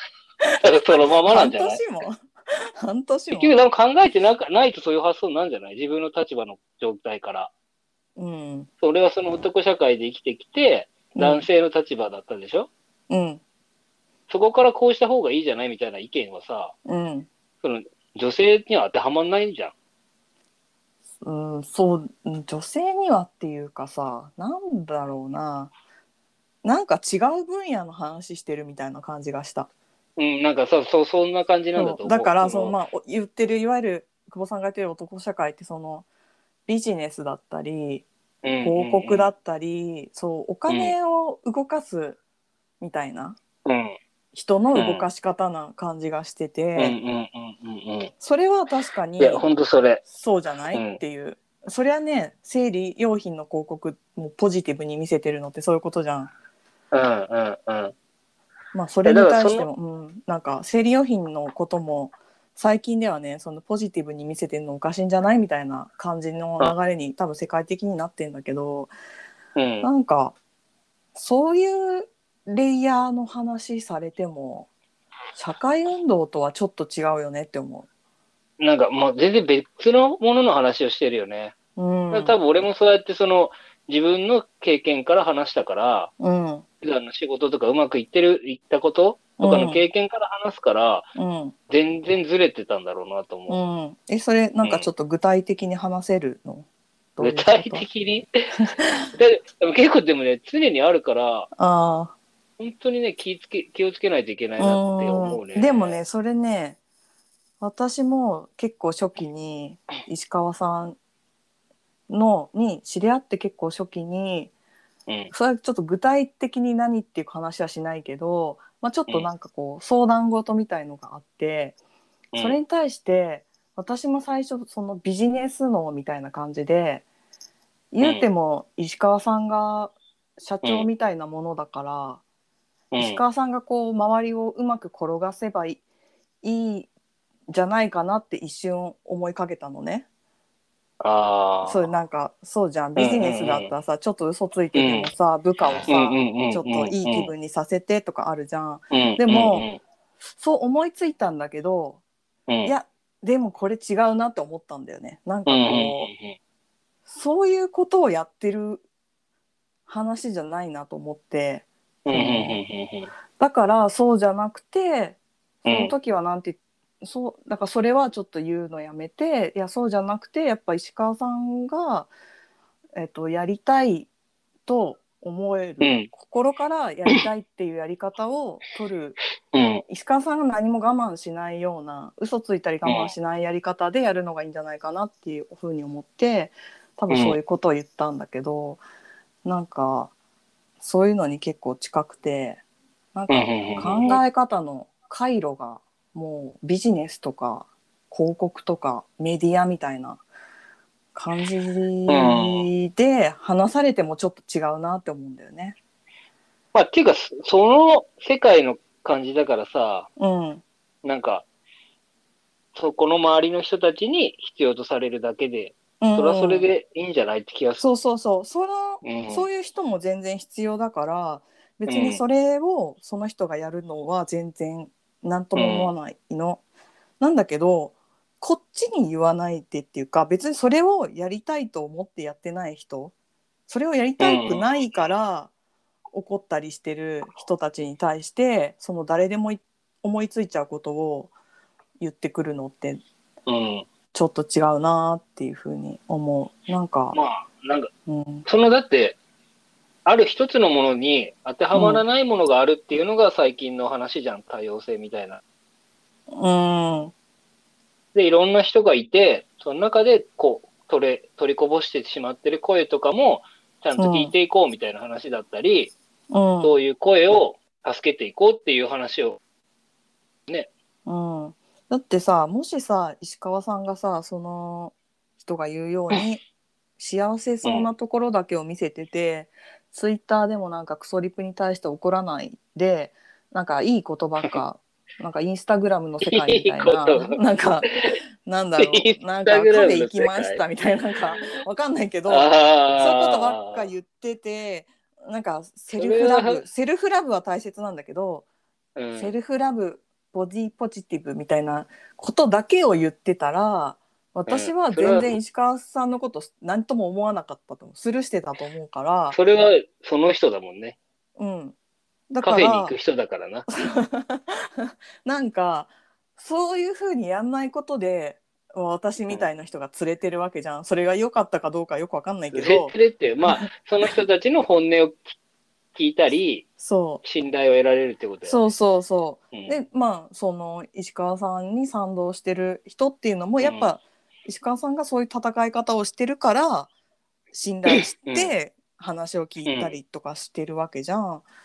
そのままなん半じゃない年も半年結も局、なんか考えてなかないとそういう発想なんじゃない自分の立場の状態から。うんそう俺はその男社会で生きてきて、男性の立場だったでしょ、うんそこからこうした方がいいじゃないみたいな意見はさ、うんその女性には当てはまんないじゃん。うん、そううん女性にはっていうかさなんだろうななんか違う分野の話してるみたいな感じがしたうん、なんかさ、そう、そんな感じなんだと思。そううだからそその、のまあ、お言ってるいわゆる久保さんが言ってる男社会ってそのビジネスだったりうん広告だったり、そうお金を動かすみたいなうんうん人の動かし方な感じがしてて、うんうんうんうんうん。それは確かにいや、ほんとそれ。そうじゃない、うんっていうそりゃね生理用品の広告もポジティブに見せてるのってそういうことじゃん。うんうんうん。まあそれにえだから対しても、うん、なんか生理用品のことも最近ではねそのポジティブに見せてるのおかしいんじゃないみたいな感じの流れに多分世界的になってんだけどうんな。んかそういうレイヤーの話されても社会運動とはちょっと違うよねって思なんか、まあ、全然別のものの話をしてるよね。う。うん、多分俺もそうやって、その、自分の経験から話したから、うん普段の仕事とかうまくいってる、いったこととかの経験から話すから、うん全然ずれてたんだろうなと思う。うん、えそれなんかちょっと具体的に話せるの、どういう具こと体的に ででも結構でもね、常にあるから、あ本当にね、気つけ気をつけないといけなあ、いなって思うね。うんでもね、それね私も結構初期に石川さんのに知り合って結構初期にうん、それちょっと具体的に何っていう話はしないけど、まあ、ちょっとなんかこう相談事みたいのがあって、うんそれに対して私も最初そのビジネス脳みたいな感じで言うても石川さんが社長みたいなものだから、うん石川さんがこう周りをうまく転がせばいいいいじゃないかなって一瞬思いかけたのね。ああ。そうなんかそうじゃんビジネスだったらさ、ちょっと嘘ついててもさ、部下をさ、ちょっといい気分にさせてとかあるじゃん。分でも、そう思いついたんだけど、うんうん、いやでもこれ違うなって思ったんだよね。なんかうんこうう、んうんそういうことをやってる話じゃないなと思ってうん、うんうんうんうんだからそうじゃなくてそうんの時はなんて、そうだからそれはちょっと言うのやめていやそうじゃなくてやっぱ石川さんが、えっとやりたいと思える、うん心からやりたいっていうやり方を取るうん石川さんが何も我慢しないような嘘ついたり我慢しないやり方でやるのがいいんじゃないかなっていうふうに思って多分そういうことを言ったんだけど、なんかそういうのに結構近くてなんかうんうんうんうん考え方の回路がもうビジネスとか広告とかメディアみたいな感じで話されてもちょっと違うなって思うんだよね。まあ、っていうか、そその世界の感じだからさ、うん、なんか、そこの周りの人たちに必要とされるだけで、それはそれでいいんじゃないって気がする。そうそうそうそのうんそういう人も全然必要だから別うんにそれをその人がやるのは全然何とも思わないの。なんだけどこっちに言わないでっていうか別にそれをやりたいと思ってやってない人それをやりたくないから怒ったりしてる人たちに対してその誰でもい思いついちゃうことを言ってくるのってうん。ちょっと違うなーっていうふうに思う。なんか、まあ、なんか、うんそのだって、ある一つのものに当てはまらないものがあるっていうのが最近の話じゃん、多様性みたいな。うんで、いろんな人がいて、その中でこう取れ取りこぼしてしまってる声とかも、ちゃんと聞いていこうみたいな話だったり、うんそういう声を助けていこうっていう話を、うん、だってさもしさ石川さんがさその人が言うように幸せそうなところだけを見せてて、ツイッターでもなんかクソリプに対して怒らないでなんかいいことばっ かなんかインスタグラムの世界みたいいい ことななんかなんだろインスうなんかカタフグラムの世界ェ行きましたみたいななんかわかんないけどあそういうことばあっか言っててなんかセルフラそれブセルフラブは大切なんだけどうんセルフラブボディポジティブみたいなことだけを言ってたら私は全然石川さんのこと何とも思わなかったと思うスルーしてたと思うから、それはその人だもんね。うん、だカかフェに行らく人だからな。なんかそういうふうにやんないことで私みたいな人が連れてるわけじゃんそれが良かったかどうかよくわかんないけど絶れって、まあ、その人たちの本音を聞いたり、そ信頼を得られるってこうとだよそうそうそうね。でまあその石川さんに賛同してる人っていうのもやっぱ石川さんがそういう戦い方をしてるから信頼して話を聞いたりとかしてるわけじゃん。うん